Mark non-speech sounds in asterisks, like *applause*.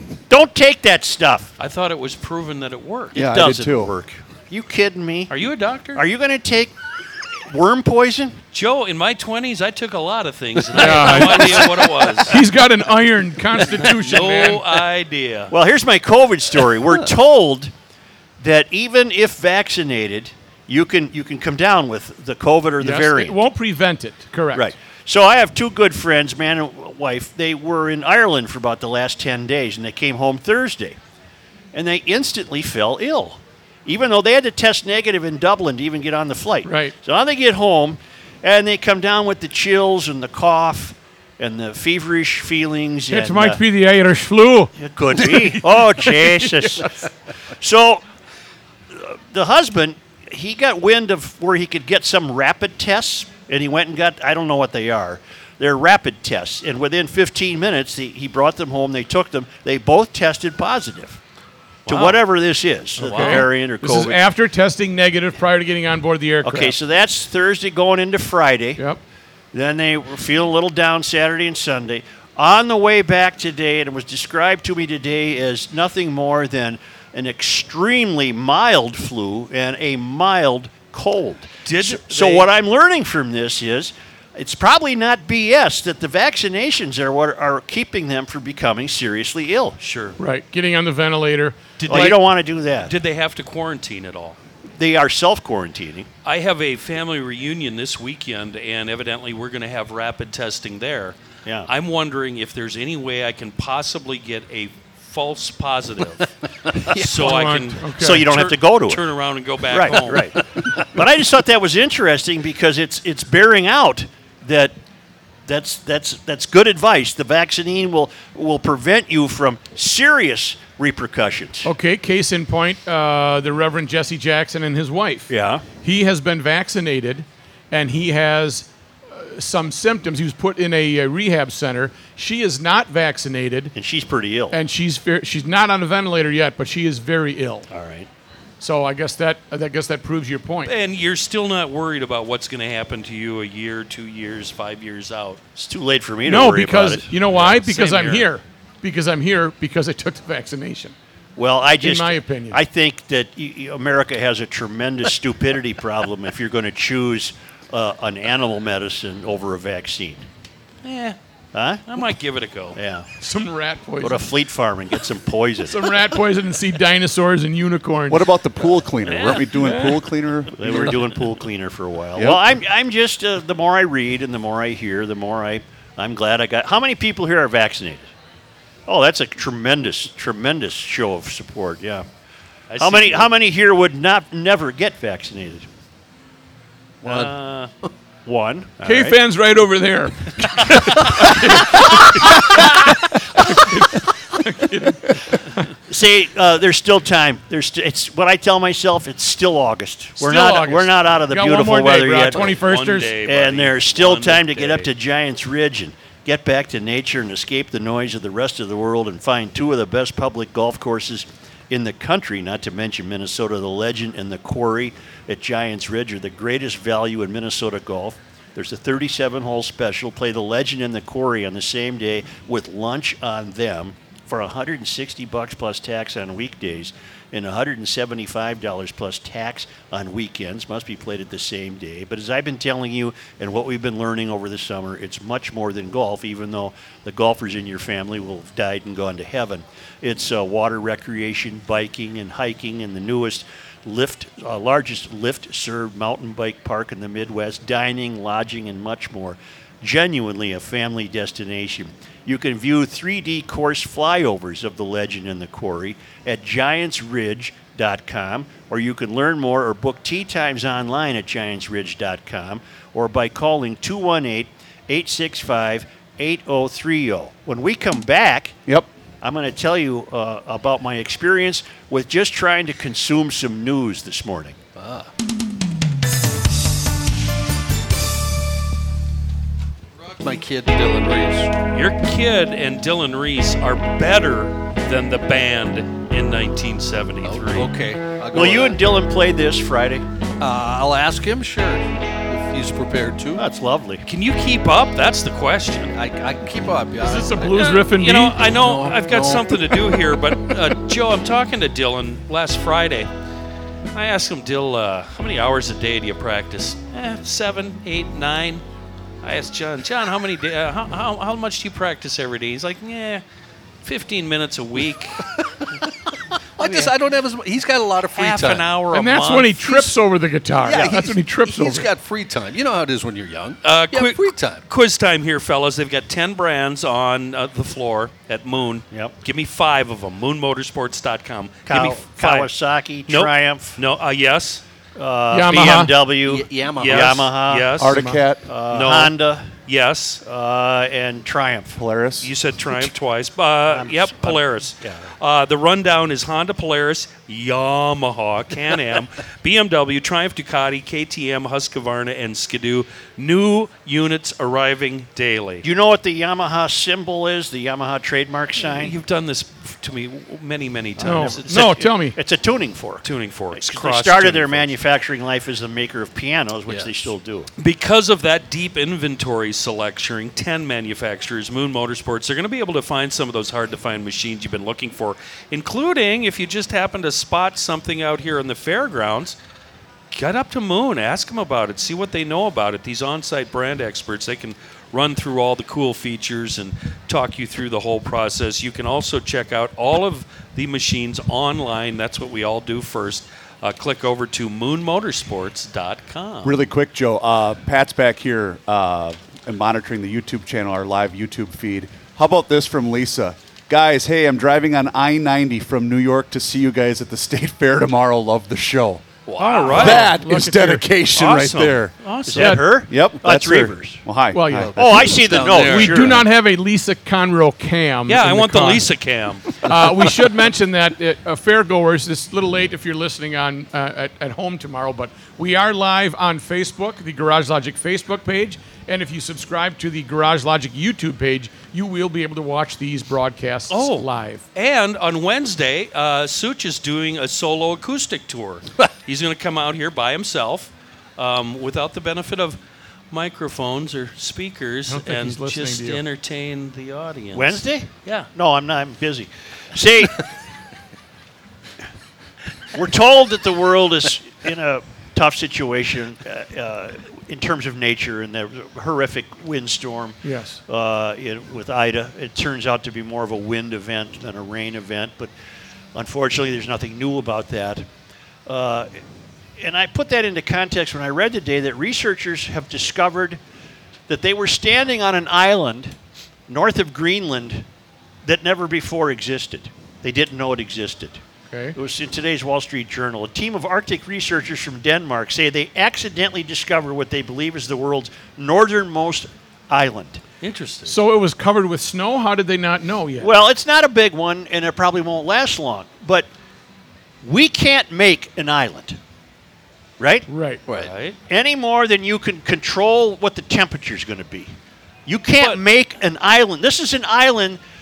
Don't take that stuff. I thought it was proven that it worked. It doesn't work. You kidding me? Are you a doctor? Are you going to take worm poison? Joe, in my 20s, I took a lot of things, and I had no idea what it was. *laughs* He's got an *laughs* iron constitution, No man. idea. Well, here's my COVID *laughs* story. We're told that even if vaccinated, you can you can come down with the COVID or the Yes, variant. It won't prevent it. Correct. Right. So I have two good friends, man and w- wife. They were in Ireland for about the last 10 days and they came home Thursday. And they instantly fell ill, even though they had to test negative in Dublin to even get on the flight. Right. So now they get home and they come down with the chills and the cough and the feverish feelings. It and, uh, might be the Irish flu. it could *laughs* be. oh, Jesus. So uh, the husband, he got wind of where he could get some rapid tests, and he went and got, I don't know what they are. They're rapid tests. And within 15 minutes, he, he brought them home. They took them. They both tested positive to Wow. whatever this Oh, is, the variant or This is COVID. after testing negative prior to getting on board the aircraft. okay, so that's Thursday going into Friday. Yep. Then they were feeling a little down Saturday and Sunday. On the way back today, and it was described to me today as nothing more than an extremely mild flu and a mild cold. Did so, so they- what I'm learning from this is it's probably not BS that the vaccinations are what are keeping them from becoming seriously ill. Sure. Right. Getting on the ventilator. Did Well, they, you don't want to do that. Did they have to quarantine at all? They are self quarantining. I have a family reunion this weekend, and evidently we're going to have rapid testing there. Yeah. I'm wondering if there's any way I can possibly get a false *laughs* positive, *laughs* so I can Okay. So you don't have to go to it. turn around and go back right, home. *laughs* Right. but I just thought that was interesting because it's it's bearing out that that's that's that's good advice. The vaccine will will prevent you from serious repercussions. Okay, case in point, uh, the Reverend Jesse Jackson and his wife. Yeah. He has been vaccinated and he has uh, some symptoms. He was put in a, uh rehab center. She is not vaccinated. And she's pretty ill. And she's fer- she's not on a ventilator yet, but she is very ill. All right. So I guess that I guess that proves your point. And you're still not worried about what's going to happen to you a year, two years, five years out. It's too late for me to No, worry because about it. you know why? Yeah, because same I'm here. here. Because I'm here because I took the vaccination. Well, I In just my opinion. I think that y- y- America has a tremendous stupidity problem if you're going to choose uh, an animal medicine over a vaccine. Eh, Huh? I might give it a go. Yeah. Some rat poison. Go to Fleet Farm and get some poison. *laughs* Some rat poison and see dinosaurs and unicorns. What about the pool cleaner? Yeah. Weren't we doing Yeah. pool cleaner? *laughs* They were doing pool cleaner for a while. Yep. Well, I'm, I'm just uh, the more I read and the more I hear, the more I I'm glad I got. How many people here are vaccinated? Oh, that's a tremendous, tremendous show of support. Yeah. I how see many you. How many here would not never get vaccinated? One. Uh, one. All K right. fans right over *laughs* there. *laughs* See, uh, there's still time. There's st- it's what I tell myself. It's still August. We're Still not August. we're not out of the You got one beautiful more day, weather bro. yet. 21sters. One day, buddy. and there's still One time to get up day. to Giants Ridge and get back to nature and escape the noise of the rest of the world and find two of the best public golf courses in the country. Not to mention Minnesota, the Legend and the Quarry at Giants Ridge are the greatest value in Minnesota golf. There's a 37 hole special. Play the Legend and the Quarry on the same day with lunch on them for 160 bucks plus tax on weekdays and $175 plus tax on weekends. Must be played at the same day. But as I've been telling you and what we've been learning over the summer, it's much more than golf, even though the golfers in your family will have died and gone to heaven. It's uh, water recreation, biking, and hiking, and the newest lift, uh, largest lift served mountain bike park in the Midwest, dining, lodging, and much more. Genuinely a family destination. You can view 3D course flyovers of the legend and the quarry at giantsridge.com, or you can learn more or book tea times online at giantsridge.com or by calling 218 865 8030. When we come back, yep. I'm going to tell you uh, about my experience with just trying to consume some news this morning. My kid Dylan Reese. Your kid and Dylan Reese are better than the band in 1973. Oh, okay. I'll go Will with you that. and Dylan play this Friday? Uh, I'll ask him, sure, if he's prepared to. That's lovely. Can you keep up? That's the question. I, I can keep up. Yeah. Is this a a blues riff and You know, beat? I know I've got no. something to *laughs* do here, but uh, Joe, I'm talking to Dylan last Friday. I asked him, Dill, uh, how many hours a day do you practice? Eh, seven, eight, nine. I asked John, John, how many day, uh, how, how, how much do you practice every day? He's like, yeah, 15 minutes a week, I Oh, just I don't have as much. He's got a lot of free half time. an hour a and that's month. when he trips over the guitar. Yeah, that's when he trips He's over. got free time. You know how it is when you're young. Uh, You have quick- free time. Quiz time here, fellas. They've got 10 brands on uh, the floor at Moon. Yep. Give me five of them. MoonMotorsports.com. Give me Kaw- f- five. Kawasaki, Nope. Triumph, No, uh, yes. uh, Yamaha. BMW, Y- Yamaha. Yes. Yamaha, Yes. Articat. uh, No. Honda, Yes. uh, and Triumph. Polaris. You said Triumph twice. Uh, yep, Polaris. Uh, the rundown is Honda Polaris, Yamaha, Can Am, BMW, Triumph Ducati, KTM, Husqvarna, and Skidoo. New units arriving daily. Do you know what the Yamaha symbol is? The Yamaha trademark sign? You've done this to me many, many no, times. It's no, a tell me. It's a tuning fork. tuning forks. They cross started tuning their forks. manufacturing life as the maker of pianos, which they still do. Because of that deep inventory selection, 10 manufacturers, Moon Motorsports, they're going to be able to find some of those hard to find machines you've been looking for, including if you just happen to spot something out here in the fairgrounds, get up to Moon, ask them about it, see what they know about it. These on site brand experts, they can run through all the cool features and talk you through the whole process. You can also check out all of the machines online. That's what we all do first. Uh, click over to moonmotorsports.com. Really quick, Joe. Uh, Pat's back here uh, and monitoring the YouTube channel, our live YouTube feed. How about this from Lisa? guys, hey, I'm driving on I 90 from New York to see you guys at the *laughs* state fair tomorrow. Love the show. Wow. All right. That Look is at your- dedication Awesome. right there. Awesome. Is that her? Yep. Oh, that's her. Reavers. Well, hi. Well, hi. yeah. Oh, I see the Down note, there. We sure. do not have a Lisa Conroe cam. Yeah, in I want the car. Lisa cam. *laughs* uh, we should mention that uh, uh, fairgoers, this is a little late if you're listening on uh, at, at home tomorrow, but we are live on Facebook, the Garage Logic Facebook page, and if you subscribe to the Garage Logic YouTube page, you will be able to watch these broadcasts Oh. live. And on Wednesday, uh, Such is doing a solo acoustic *laughs* tour. He's going to come out here by himself um, without the benefit of microphones or speakers I don't think and he's listening just to you. entertain the audience. Wednesday? Yeah. No, I'm not. I'm busy. See, *laughs* we're told that the world is in a tough situation uh, uh, in terms of nature and the horrific windstorm. Yes. Uh, it, with Ida, it turns out to be more of a wind event than a rain event, but unfortunately, there's nothing new about that. Uh, and I put that into context when I read today that researchers have discovered that they were standing on an island north of Greenland that never before existed. They didn't know it existed. Okay. It was in today's Wall Street Journal. A team of Arctic researchers from Denmark say they accidentally discover what they believe is the world's northernmost island. Interesting. So it was covered with snow? How did they not know yet? Well, it's not a big one, and it probably won't last long. But we can't make an island, right? Right. Right. Any more than you can control what the temperature is going to be. You can't make an island. This is an island